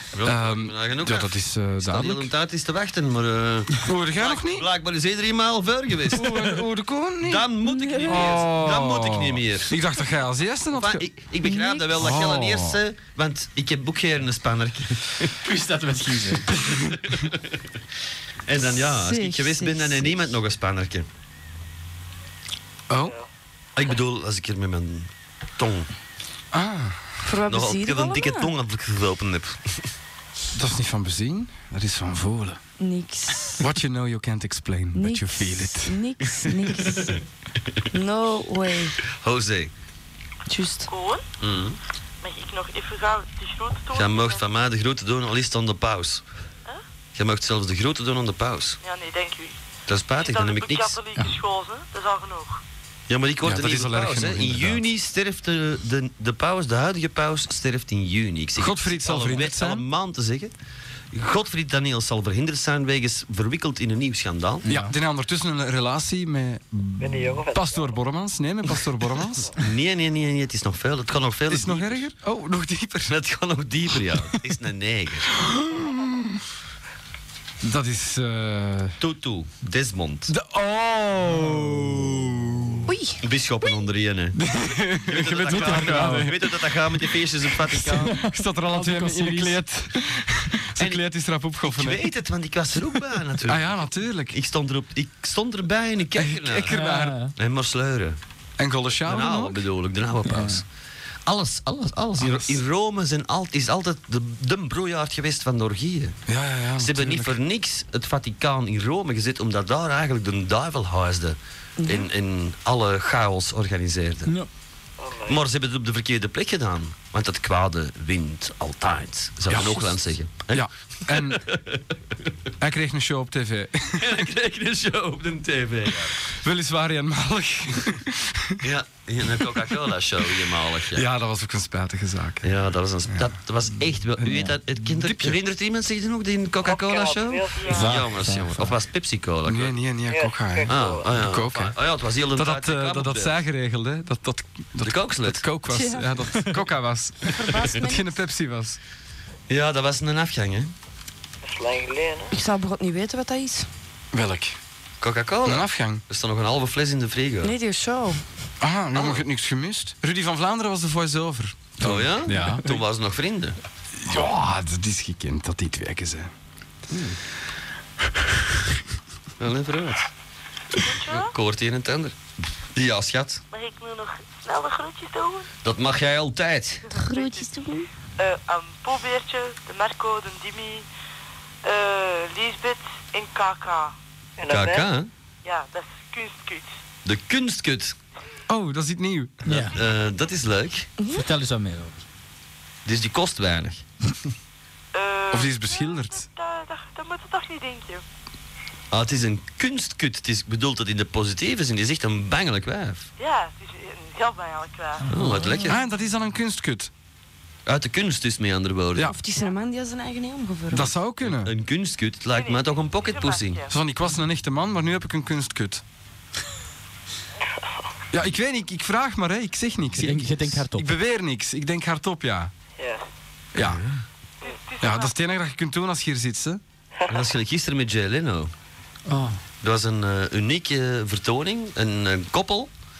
Wel, Ehm, nou, genoeg ja, af. dat is eh, Staat heel duidelijk. een tijd is te wachten, maar... eh, Hoor jij nog niet? Blijkbaar is iedereen maar al ver geweest. Hoor de koning niet? Dan moet ik niet meer. Dan moet ik niet meer. Oh. Ik dacht dat jij als eerste had... Enfin, ge- Oh. ik, ik begrijp dat wel, dat jij dan eerst... eh, want ik heb ook geen spanner. Plus dat met giezen. En dan ja, als ik Zeg, geweest zeg, ben, dan heeft zeg. niemand nog een spannerke. Oh. Ik bedoel, als ik hier met mijn tong Ah, Voor wat nog plezier altijd een dikke allemaal? tong aan het gelopen heb. dat is niet van bezien, dat is van voelen. Niks. What you know you can't explain, but Niks, you feel it. Niks, niks. No way. José, Juist. Koen, mm, mag ik nog even gauw die groeten doen? jij mag van mij de groeten doen, al is het aan de paus. Jij mag zelfs de groeten doen aan de paus. Ja, nee, denk u. Dat is spijtig, dan heb ik niks. katholieke school, hè? dat is al genoeg. Ja, maar ik word Ja, er dat niet is al van erg paus, hè. genoeg, In inderdaad. juni sterft de, de, de paus, de huidige paus, sterft in juni. Ik zeg, Godfried zal al een verhinderd wet- al zijn. een maand te zeggen. Godfried Daniels zal verhinderd zijn wegens verwikkeld in een nieuw schandaal. Ja, die had ondertussen een relatie met ben een jongen van... pastoor Bormans. Nee, met pastoor Bormans. Nee, nee, nee, nee, het is nog veel. Het kan nog veel. Is het nog erger? Oh, nog dieper. Het gaat nog dieper, ja. Het is een neger. Dat is... eh, Tutu, Desmond. De, oh! Oei. Bisschoppen onder één, hè. Je weet hoe dat, gaat, hè. Je weet hoe dat dat gaat met die feestjes in het Vaticaan. Ik zat er al twee in de kleed. Zijn En- kleed is erop Ik opgeofferd. weet het, want ik was er ook bij, natuurlijk. Ah ja, natuurlijk. ik, stond erop, ik stond erbij en ik keek ernaar. Ik ernaar. En maar sleuren. En Golden De Shower oude ook. bedoel ik, de oude paus. Alles, alles, alles. In, Alles. in Rome zijn al, is altijd de, de broeiaard geweest van de orgieën. Ja, ja, ja. Ze hebben niet voor niks het Vaticaan in Rome gezet, omdat daar eigenlijk de duivel huisde. En, en alle chaos organiseerde. Ja. Maar ze hebben het op de verkeerde plek gedaan. Want het kwade wint altijd, zou Ja, je ook wel juist. zeggen. Hè? Ja, en hij kreeg een show op tv. En dan krijg je een show op de tv. Ja, Weliswaar eenmalig. ja en een Coca-Cola-show eenmalig. Ja. Ja. Ja, dat was ook een spijtige zaak. dat was, een, dat was echt wel. U weet dat, het kinder, herinnert iemand zich nog die Coca-Cola-show? Ja, Ja, jongens, jongens. Of was het Pepsi-Cola? Nee, nee, nee, Ja, coca. hè. kijk. Ah, oh ja. Coke, hè. Ah, ja, het was heel een Dat tijd had, de eh, reclame dat op had de- zij geregeld, hè? Dat dat, dat, De kookslet. dat coke was. Ja. Ja, dat coca was. Verbaast me Dat geen niet. Pepsi was. Ja, dat was een afgang, hè? Dat is lang geleden, hè. Ik zou bijvoorbeeld niet weten wat dat is. Welk? Coca-Cola. Een afgang. Er staat nog een halve fles in de frigo. Nee, die show. Ah, nu mag ik niks Ah. gemist. Rudy van Vlaanderen was de voice-over. Oh ja? Ja. Toen waren ze nog vrienden. Ja, dat is gekend dat die twee zijn. Wel even uit. Goed, Koort hier en tender. Ja, schat. Mag ik nu nog snel de groetjes doen? Dat mag jij altijd. Groetjes doen? aan Poebeertje, Eh, de Marco, de Dimi, eh Lisbeth en KK. En dan KK, mij. hè? Ja, dat is kunstkuut. de kunstkut. Oh, dat is iets nieuw. Ja. Eh, dat is leuk. Vertel eens wat meer over. Dus die kost weinig. Eh, Of die is beschilderd. Dat, dat, dat moet je toch niet denken. Ah, het is een kunstkut. Het is bedoeld dat in de positieve zin. Het is echt een bangelijk wijf. Ja, het is een Ja, ben eigenlijk wel. Oh, wat lekker. Ah, dat is dan een kunstkut. Uit de kunst dus, met andere woorden. Ja. Of het is een man die zijn eigen helm gevormd. Dat zou kunnen. Zo Een kunstkut, het lijkt mij toch een pocketpussy. Een van, ik was een echte man, maar nu heb ik een kunstkut. Ja, ik weet niet, ik vraag maar, hè. ik zeg niks. Je denkt- Ik- je denkt hardop. Ik beweer niks, ik denk hardop, ja. Ja. Ja, Het is- het is ja een- dat is het enige dat je kunt doen als je hier zit, hè. Dat was gelijk gisteren met Jay Leno. Oh. Dat was een eh, unieke vertoning, een, een koppel.